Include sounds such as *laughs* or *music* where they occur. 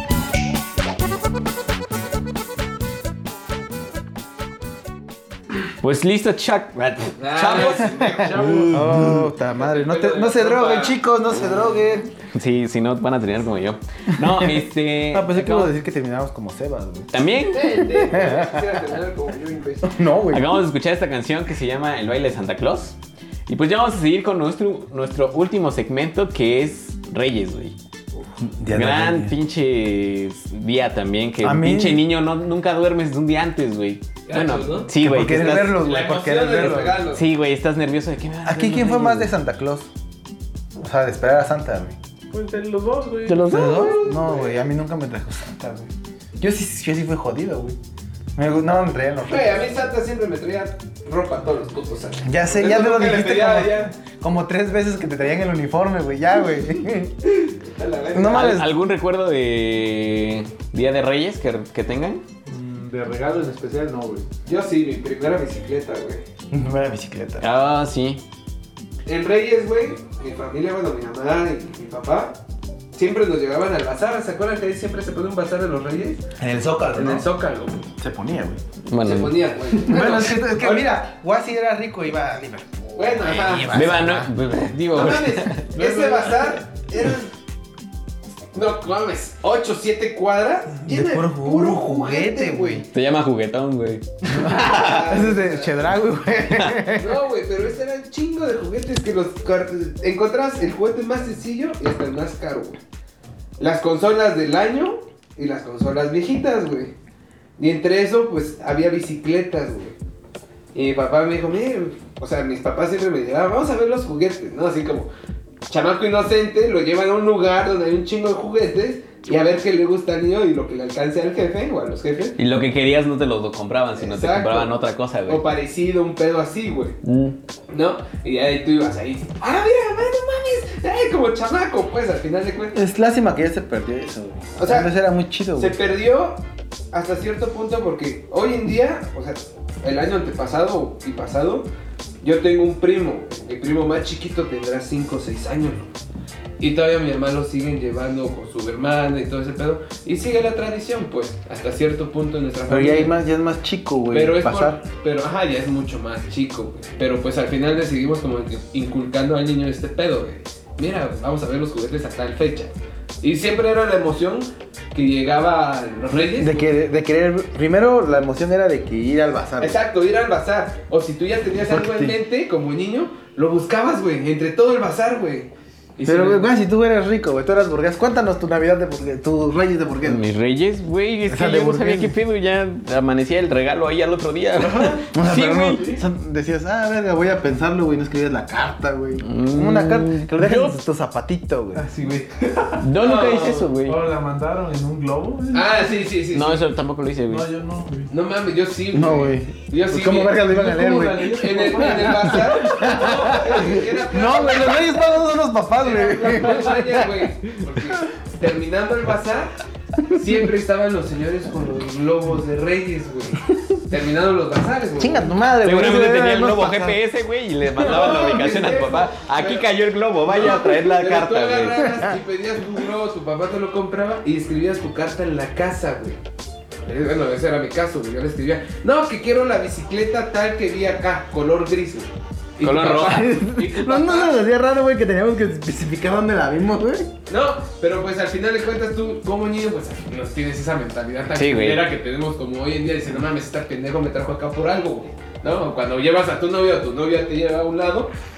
Pues listo, Chuck. Ah. *laughs* Chavos. Oh, puta madre. No, te- no se droguen, chicos, no se droguen. Sí, si no, van a terminar como yo. *laughs* No, este. No, Ah, pensé que acabo- iba a decir que terminamos como Sebas, güey. También Quisiera tener como yo, imbécil. *laughs* No, güey. acabamos de escuchar esta canción que se llama El baile de Santa Claus. Y pues ya vamos a seguir con nuestro, nuestro último segmento que es Reyes, güey. Día de Gran Reyes. pinche día también, que A mí- pinche niño no, nunca duermes de un día antes, güey. Bueno, Gachos, ¿no? sí, Que güey. Porque que es estás- verlos, La güey. Porque emoción es de los verlos. regalos. Sí, güey, estás nervioso de que me van a Aquí, hacer ¿quién los fue más de niños, Santa Claus? O sea, de esperar a Santa, güey. Pues de los dos, güey. güey? ¿De los ¿Ustedes dos? dos? No, güey, a mí nunca me trajo Santa, güey. Yo sí, yo sí fui jodido, güey. Me gu- no me traían los Güey, a regalos. mí Santa siempre me traía ropa todos los putos años. Ya sé, Eso ya te lo nunca le dijiste pedía, como, ya. como tres veces que te traían el uniforme, güey. Ya, güey. A la verga. No mames. ¿Al- ¿Algún recuerdo de Día de Reyes que, que tengan? Mm, De regalo en especial, no, güey. Yo sí, mi primera bicicleta, güey. Mi primera bicicleta. Ah, sí. En Reyes, güey, mi familia, bueno, mi mamá y mi papá, siempre nos llevaban al bazar. ¿Se acuerdan que ahí siempre se pone un bazar de los Reyes? En el Zócalo, En ¿no? el Zócalo, güey. Se ponía, güey. Bueno, Se ponía, güey. Bueno, es que, es que mira, Wasi era rico y iba a Liverpool. Bueno, ajá. beba, no, beba, digo, No güey. mames, ese bazar era. No mames, 8, 7 cuadras. lleno De puro, juguete, güey. te llama juguetón, güey. Ah, Ese es de Chedragui, güey. No, güey, pero ese era un chingo de juguetes que los car- encontrabas el juguete más sencillo y hasta el más caro, güey. Las consolas del año y las consolas viejitas, güey. Y entre eso, pues había bicicletas, güey. Y mi papá me dijo, mire, o sea, mis papás siempre me llevaban, vamos a ver los juguetes, ¿no? Así como, chamaco inocente, lo llevan a un lugar donde hay un chingo de juguetes y a ver qué le gusta al niño y lo que le alcance al jefe o a los jefes. Y lo que querías no te lo compraban, sino te Exacto. compraban otra cosa, güey. O parecido, un pedo así, güey. Mm. ¿no? Y ahí tú ibas ahí. ¡Ah, mira, man, no mames! ¡Ay, como chamaco! Pues al final de cuentas. Es lástima que ya se perdió eso, güey. O sea, Antes era muy chido, Se güey. perdió hasta cierto punto porque hoy en día, o sea, el año antepasado y pasado, yo tengo un primo. Mi primo más chiquito tendrá 5 o 6 años. Y todavía mi hermano lo siguen llevando con su hermana y todo ese pedo. Y sigue la tradición, pues, hasta cierto punto en nuestra Pero familia. ya, hay más, ya es más chico, güey. Pero es por- pasar. pero ajá, ya es mucho más chico, güey. Pero pues al final le seguimos como que inculcando al niño este pedo, güey. Mira, vamos a ver los juguetes a tal fecha. Y siempre era la emoción que llegaba a los Reyes. De, que, de querer. Primero, la emoción era de que ir al bazar. güey. Exacto, ir al bazar. O si tú ya tenías algo en Porque te- mente como niño, lo buscabas, güey, entre todo el bazar, güey. Y Pero, si- güey, güey, si tú eras rico, güey, tú eras burgués. Cuéntanos tu Navidad de burgués, tus reyes de burgués. Mis reyes, güey, es O sea, que de yo no sabía qué burgués. pedo, ya amanecía el regalo ahí al otro día. O sea, sí, pero no, güey. o sea, decías, ah, verga, voy a pensarlo, güey, no escribías la carta, güey. Una carta, que lo dejas en tu zapatito, güey. Así, Ah, güey. No, nunca hice eso, güey. O la mandaron en un globo, güey. Ah, sí, sí, Oh, sí. No, sí. eso tampoco lo hice, güey. No, yo no, güey. No mames, yo sí. No, güey. Yo sí. Pues, ¿Cómo güey. verga lo iban a ¿Cómo leer, la güey? leyó tu En el, papá? en el bazar. No, *laughs* era- No, güey, los reyes pagados son los papás, güey. Era una campaña, güey, porque terminando el bazar, siempre estaban los señores con los globos de reyes, güey. Terminando los bazares, güey. Chinga tu madre, güey. Seguramente Eso tenía era el más nuevo pasado. GPS, güey, y le mandaban la ubicación a tu papá. Aquí cayó el globo, vaya a traer la *laughs* Pero carta, tú güey. agarrabas y pedías un globo, tu papá te lo compraba y escribías tu carta en la casa, güey. Eh, Bueno, ese era mi caso, güey. Yo le escribía, no, que quiero la bicicleta tal que vi acá, color gris, güey. Y tu Color papá- y tu No, no papá- se nos hacía raro, güey, que teníamos que especificar dónde la vimos, güey. No, pero pues al final de cuentas tú, como niño, pues no tienes esa mentalidad tan Sí, güey. culera que tenemos como hoy en día. Dice, no mames, este pendejo me trajo acá por algo, güey. No, cuando llevas a tu novio, tu novia te lleva a un lado.